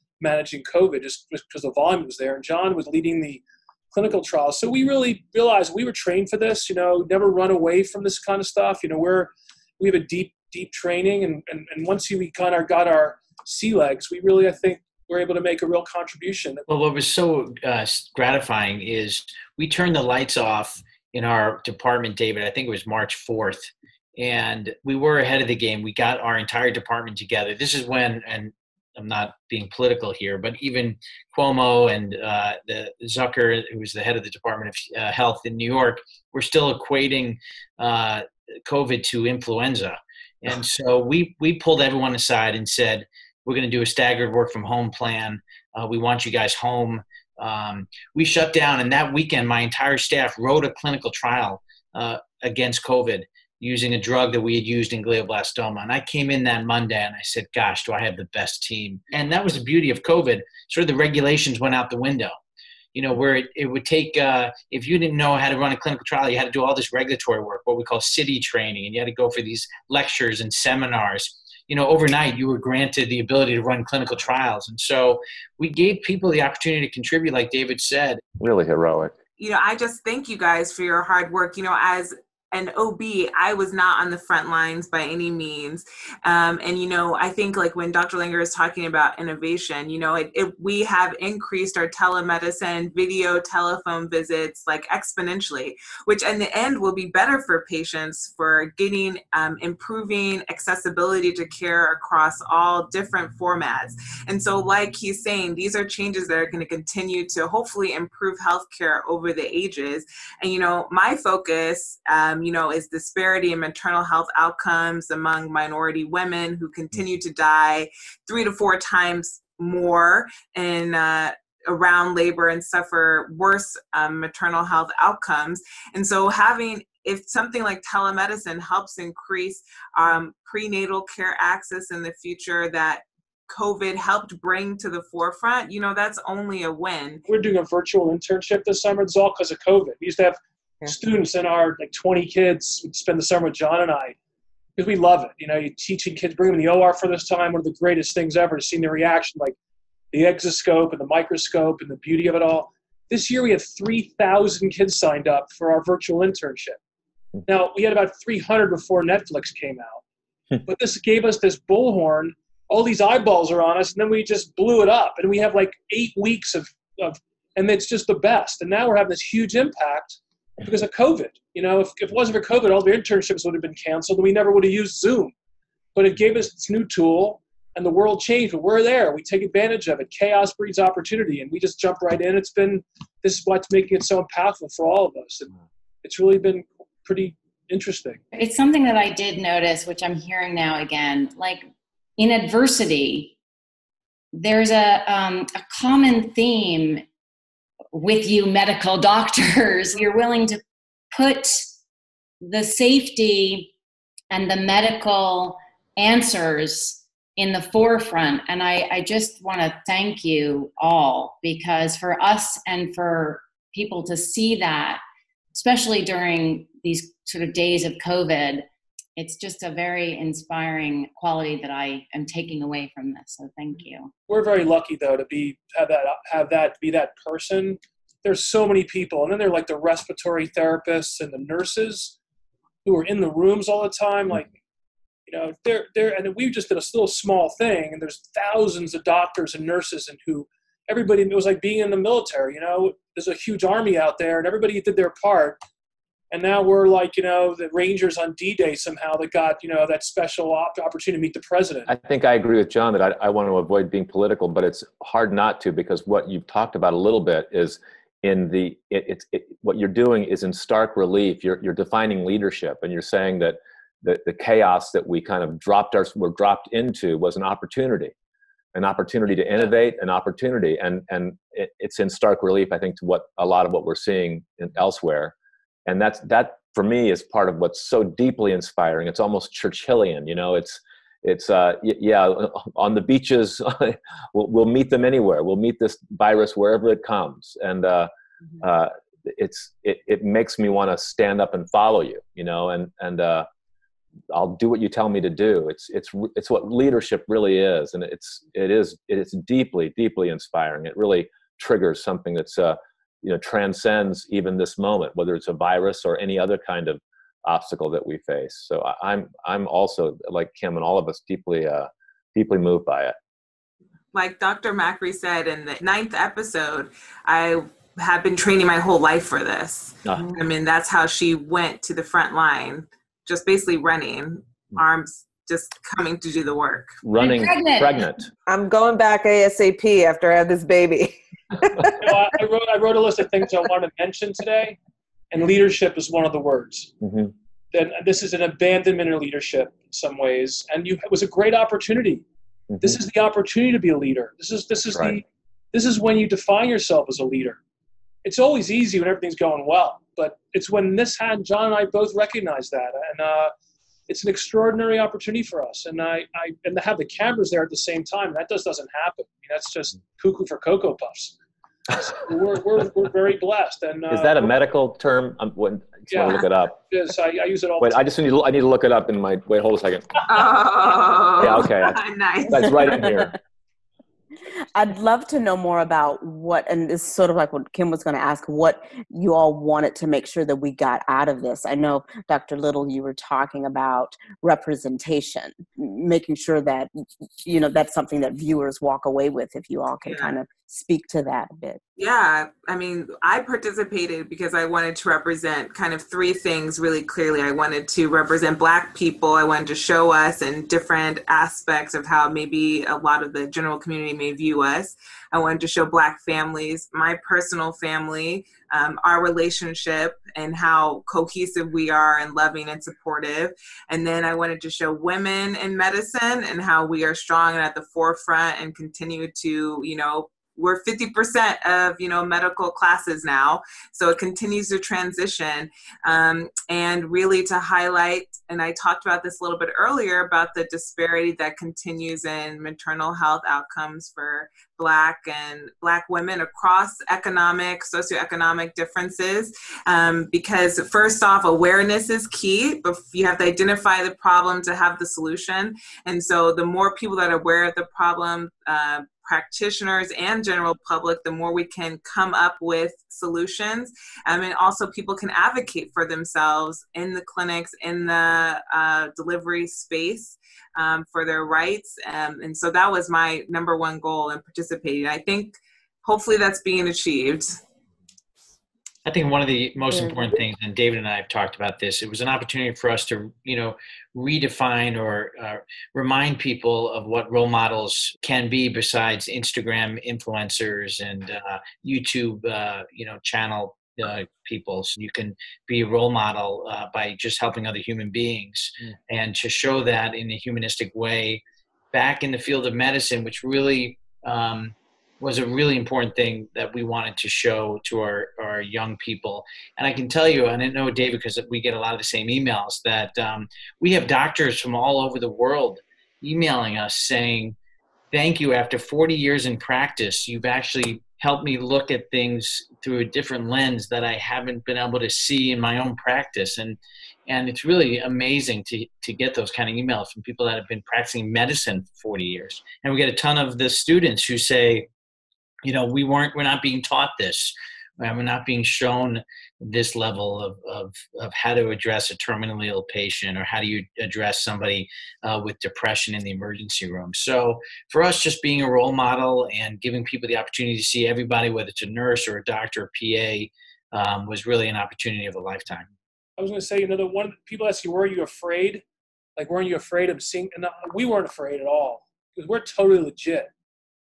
managing COVID just because the volume was there. And John was leading the clinical trials. So we really realized we were trained for this, you know, never run away from this kind of stuff. You know, we're, we have a deep, deep training. And, and, and once we kind of got our sea legs, we really, I think, were able to make a real contribution. Well, what was so uh, gratifying is we turned the lights off in our department, David, I think it was March 4th. And we were ahead of the game. We got our entire department together. This is when, and I'm not being political here, but even Cuomo and uh, the Zucker, who was the head of the Department of uh, Health in New York, were still equating uh, COVID to influenza. And so we we pulled everyone aside and said, we're going to do a staggered work from home plan. Uh, we want you guys home. Um, we shut down, and that weekend, my entire staff wrote a clinical trial uh, against COVID using a drug that we had used in glioblastoma. And I came in that Monday and I said, gosh, do I have the best team? And that was the beauty of COVID. Sort of the regulations went out the window. You know, where it, it would take, uh, if you didn't know how to run a clinical trial, you had to do all this regulatory work, what we call CITI training, and you had to go for these lectures and seminars. You know, overnight you were granted the ability to run clinical trials. And so we gave people the opportunity to contribute, like David said. Really heroic you know, I just thank you guys for your hard work. You know, as an OB, I was not on the front lines by any means. Um, and, you know, I think like when Dr. Langer is talking about innovation, you know, it, it, we have increased our telemedicine, video, telephone visits like exponentially, which in the end will be better for patients for getting, um, improving accessibility to care across all different formats. And so, like he's saying, these are changes that are going to continue to hopefully improve healthcare over the ages. And, you know, my focus, um, um, you know, is disparity in maternal health outcomes among minority women who continue to die three to four times more in uh, around labor and suffer worse um, maternal health outcomes. And so having if something like telemedicine helps increase um, prenatal care access in the future that COVID helped bring to the forefront, you know, that's only a win. We're doing a virtual internship this summer. It's all because of COVID. We used to have yeah. students in our like 20 kids would spend the summer with John and I because we love it. You know, you're teaching kids, bring them in the OR for this time, one of the greatest things ever to see their reaction, like the exoscope and the microscope and the beauty of it all. This year we had 3,000 kids signed up for our virtual internship. Hmm. Now we had about 300 before Netflix came out, hmm. but this gave us this bullhorn. All these eyeballs are on us, and then we just blew it up, and we have like eight weeks of, of and it's just the best. And now we're having this huge impact because of COVID. You know, if, if it wasn't for COVID, all the internships would have been canceled and we never would have used Zoom. But it gave us this new tool and the world changed, but we're there. We take advantage of it. Chaos breeds opportunity and we just jump right in. It's been, this is what's making it so impactful for all of us. And it's really been pretty interesting. It's something that I did notice, which I'm hearing now again. Like in adversity, there's a, um, a common theme with you medical doctors. You're willing to put the safety and the medical answers in the forefront. And I, I just want to thank you all because for us and for people to see that, especially during these sort of days of COVID, it's just a very inspiring quality that I am taking away from this. So thank you. We're very lucky though to be have that have that be that person. There's so many people, and then they're like the respiratory therapists and the nurses who are in the rooms all the time. Mm-hmm. Like you know, they're, they're, and we've just did a little small thing, and there's thousands of doctors and nurses, and who everybody, it was like being in the military, you know, there's a huge army out there, and everybody did their part. And now we're like, you know, the Rangers on D Day somehow that got, you know, that special op- opportunity to meet the president. I think I agree with John that I, I want to avoid being political, but it's hard not to because what you've talked about a little bit is in the it, it, it, what you're doing is in stark relief. You're, you're defining leadership and you're saying that the, the chaos that we kind of dropped our were dropped into was an opportunity an opportunity to innovate an opportunity. And and it, it's in stark relief i think to what a lot of what we're seeing in, elsewhere and that's that for me is part of what's so deeply inspiring it's almost churchillian you know it's it's uh yeah on the beaches we'll, we'll meet them anywhere we'll meet this virus wherever it comes and uh, mm-hmm. uh it's it, it makes me want to stand up and follow you you know and and uh I'll do what you tell me to do. It's it's it's what leadership really is, and it's it is it's deeply deeply inspiring. It really triggers something that's uh, you know transcends even this moment, whether it's a virus or any other kind of obstacle that we face. So I'm I'm also like Kim and all of us deeply uh, deeply moved by it. Like Dr. Macri said in the ninth episode, I have been training my whole life for this. Uh-huh. I mean, that's how she went to the front line just basically running, arms just coming to do the work. Running pregnant. pregnant. I'm going back ASAP after I have this baby. know, I, wrote, I wrote a list of things I want to mention today, and leadership is one of the words. Mm-hmm. Then this is an abandonment of leadership in some ways, and you, it was a great opportunity. Mm-hmm. This is the opportunity to be a leader. This is this is right. the this is when you define yourself as a leader. It's always easy when everything's going well but it's when this had John and I both recognize that, and uh, it's an extraordinary opportunity for us. And I, I and to have the cameras there at the same time, that just doesn't happen. I mean, that's just cuckoo for cocoa puffs. So we're, we're, we're very blessed. And uh, is that a medical term? I'm, when, yeah, want to look it up. Yes, I, I use it all. Wait, I just need to, I need to look it up in my. Wait, hold a second. Oh, yeah, okay. nice. That's right in here. I'd love to know more about what, and this is sort of like what Kim was going to ask, what you all wanted to make sure that we got out of this. I know, Dr. Little, you were talking about representation, making sure that, you know, that's something that viewers walk away with, if you all can yeah. kind of speak to that a bit. Yeah, I mean, I participated because I wanted to represent kind of three things really clearly. I wanted to represent Black people, I wanted to show us in different aspects of how maybe a lot of the general community may view us. I wanted to show Black families, my personal family, um, our relationship, and how cohesive we are and loving and supportive. And then I wanted to show women in medicine and how we are strong and at the forefront and continue to, you know, we're 50% of you know medical classes now so it continues to transition. Um, and really to highlight and i talked about this a little bit earlier about the disparity that continues in maternal health outcomes for black and black women across economic socioeconomic differences. Um, because first off awareness is key but you have to identify the problem to have the solution. And so the more people that are aware of the problem uh, practitioners and general public, the more we can come up with solutions. I mean, also people can advocate for themselves in the clinics, in the uh, delivery space um, for their rights. Um, and so that was my number one goal in participating. I think hopefully that's being achieved. I think one of the most important things, and David and I have talked about this, it was an opportunity for us to, you know, redefine or uh, remind people of what role models can be besides Instagram influencers and uh, YouTube, uh, you know, channel uh, people. So you can be a role model uh, by just helping other human beings mm. and to show that in a humanistic way back in the field of medicine, which really um, was a really important thing that we wanted to show to our, our young people. And I can tell you, and I know David, because we get a lot of the same emails, that um, we have doctors from all over the world emailing us saying, Thank you. After 40 years in practice, you've actually helped me look at things through a different lens that I haven't been able to see in my own practice. And and it's really amazing to to get those kind of emails from people that have been practicing medicine for 40 years. And we get a ton of the students who say, you know we weren't we're not being taught this we're not being shown this level of, of, of how to address a terminally ill patient or how do you address somebody uh, with depression in the emergency room. So for us just being a role model and giving people the opportunity to see everybody whether it's a nurse or a doctor or pa um, was really an opportunity of a lifetime. I was going to say you know the one people ask you were you afraid? Like weren't you afraid of seeing and uh, we weren't afraid at all. Because we're totally legit